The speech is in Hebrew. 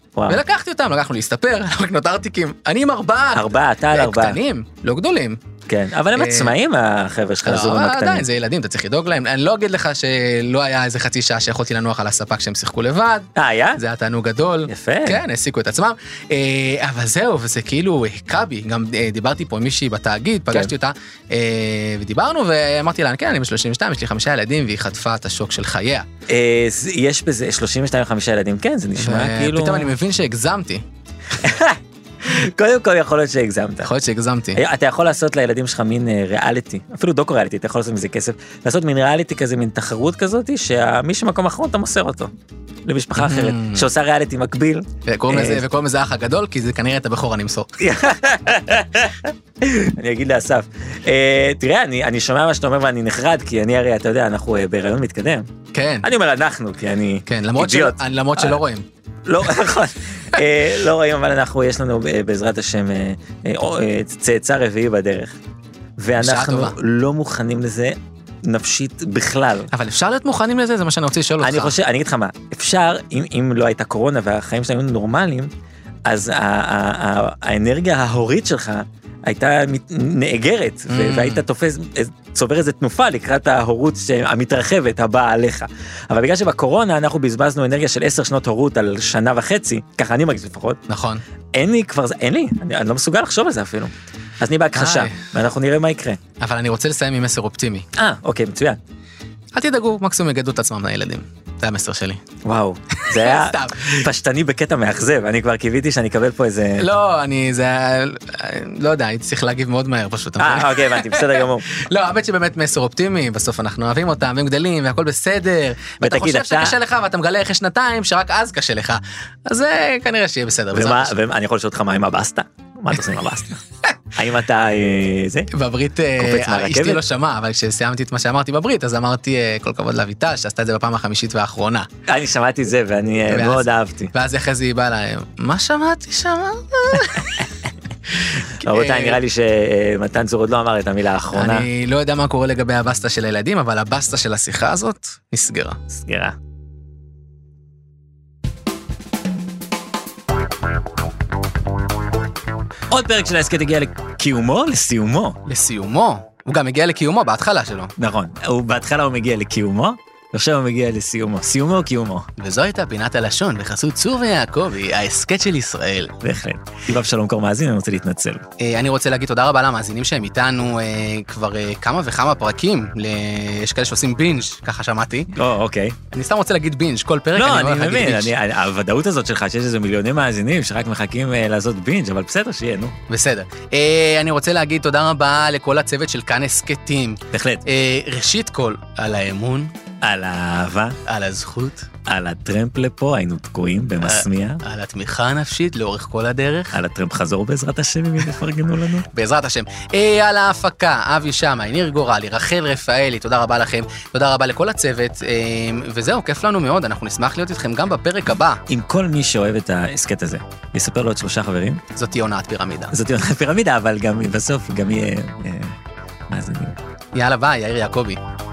וואו. ולקחתי אותם, לקחנו להסתפר, לקנות ארטיקים, אני עם ארבעה. ארבעה, אתה על ארבעה. קטנים, לא גדולים. כן, אבל הם אה, עצמאים, החבר'ה שלך, לא, הזורים אבל הקטנים. עדיין, זה ילדים, אתה צריך לדאוג להם. אני לא אגיד לך שלא היה איזה חצי שעה שיכולתי לנוח על הספה כשהם שיחקו לבד, אה, היה? זה היה תענוג גדול. יפה. כן, העסיקו את עצמם. אה, אבל זהו, וזה כאילו היכה בי. גם אה, דיברתי פה עם מישהי בתאגיד, כן. פגשתי אותה, אה, ודיברנו, ואמרתי לה, כן, אני ב-32, יש לי חמישה ילדים, והיא חטפה את השוק של חייה. אה, ז- יש בזה 32 5 ילדים, כן, זה נשמע כאילו... ופתאום אה, אני מבין שהגזמתי. קודם כל יכול להיות שהגזמת. יכול להיות שהגזמתי. אה, אתה יכול לעשות לילדים שלך מין אה, ריאליטי, אפילו דוקו ריאליטי, אתה יכול לעשות מזה כסף, לעשות מין ריאליטי כזה, מין תחרות כזאת, שמי שמקום אחרון אתה מוסר אותו, למשפחה אחרת, Mm. שעושה ריאליטי מקביל. וקוראים אה. לזה- וקוראים לזה האח הגדול, כי זה כנראה את הבכור הנמסור. אני אגיד לאסף, אה, תראה, אני אני שומע מה שאתה אומר ואני נחרד, כי אני הרי, אתה יודע, אנחנו אה, בהיריון מתקדם. כן, אני אומר אנחנו, כי אני כן, למרות ש- אידיוט. למרות שלא רואים. לא, נכון. אה, לא רואים, אבל אנחנו, יש לנו אה, בעזרת השם אה, אה, או, אה, צאצא רביעי בדרך. ואנחנו טובה. לא מוכנים לזה נפשית בכלל. אבל אפשר להיות מוכנים לזה? זה מה שאני רוצה לשאול אני אותך. חושב, אני אגיד לך מה, אפשר, אם, אם לא הייתה קורונה והחיים שלנו היו נורמליים, אז ה- ה- ה- האנרגיה ההורית שלך הייתה מת- נאגרת, ו- Mm. והיית תופס, צובר איזה תנופה לקראת ההורות ש- המתרחבת הבאה עליך. אבל בגלל שבקורונה אנחנו בזבזנו אנרגיה של עשר שנות הורות על שנה וחצי, ככה אני מרגיש לפחות, נכון. אין לי כבר, זה- אין לי, אני, אני לא מסוגל לחשוב על זה אפילו. אז אני בהכחשה, איי. ואנחנו נראה מה יקרה. אבל אני רוצה לסיים עם מסר אופטימי. אה, אוקיי, מצוין. אל תדאגו, מקסימום יגדו את עצמם לילדים. זה המסר שלי. וואו, זה היה סתם. פשטני בקטע מאכזב, אני כבר קיוויתי שאני אקבל פה איזה... לא, אני, זה היה, לא יודע, הייתי צריך להגיב מאוד מהר פשוט. אתה מבין? אה, אוקיי, הבנתי, בסדר גמור. לא, האמת שבאמת מסר אופטימי, בסוף אנחנו אוהבים אותם, והם גדלים, והכל בסדר. ואתה ותגיד, חושב אתה- שקשה לך, ואתה מגלה אחרי שנתיים שרק אז קשה לך. אז זה כנראה שיהיה בסדר. בעזרת ומה, השם. ואני יכול לשאול אותך מה עם הבסטה? מה אתה עושה עם הבסטה? האם אתה אה, זה? בברית אה, קופץ מהרכבת? אשתי לא שמעה, אבל כשסיימתי את מה שאמרתי בברית, אז אמרתי אה, כל כבוד לאביטל, שעשתה את זה בפעם החמישית והאחרונה. אני שמעתי זה ואני אה, ואז- מאוד אהבתי. ואז אחרי זה היא באה לה, מה שמעתי שם? רבותיי, נראה לי שמתן צור עוד לא אמר את המילה האחרונה. אה, אני לא יודע מה קורה לגבי הבסטה של הילדים, אבל הבסטה של השיחה הזאת נסגרה. סגירה. עוד פרק של ההסכת הגיע לקיומו, לסיומו. לסיומו, הוא גם הגיע לקיומו בהתחלה שלו. נכון, הוא- בהתחלה הוא מגיע לקיומו, ועכשיו הוא מגיע לסיומו. סיומו או קיומו, וזו הייתה פינת הלשון בחסות צור ויעקבי, ההסכת של ישראל. בהחלט. אם אבשלום קור מאזין, אני רוצה להתנצל. אה, אני רוצה להגיד תודה רבה למאזינים שהם איתנו אה, כבר אה, כמה וכמה פרקים, ל- יש כאלה שעושים בינג', ככה שמעתי. או, אוקיי. אני סתם רוצה להגיד בינג', כל פרק לא, אני אומר אני להגיד מבין, בינג'. אני- אני- הוודאות הזאת שלך שיש איזה מיליוני מאזינים שרק מחכים אה, לעשות בינג', אבל בסדר, שיהיה, נו, בסדר. אה, אני רוצה להגיד תודה רבה לכל הצוות של כאן הסכתים. בהחלט. אה, ראשית כל, על האמון, על האהבה, על הזכות, על הטרמפ לפה, היינו תקועים במסמיע, על התמיכה הנפשית לאורך כל הדרך. על הטרמפ חזור בעזרת השם, אם יפרגנו לנו. בעזרת השם. אה, על ההפקה, אבי שמאי, ניר גורלי, רחל רפאלי, תודה רבה לכם. תודה רבה לכל הצוות, אה, וזהו, כיף לנו מאוד, אנחנו נשמח להיות איתכם גם בפרק הבא. אם כל מי שאוהב את ההסכת הזה, יספר לו עוד שלושה חברים, זאת תהיה הונאת פירמידה. זאת תהיה אותה פירמידה, אבל גם בסוף גם יהיה אה, מאזינים. יאללה, ביי, יאיר יעקבי.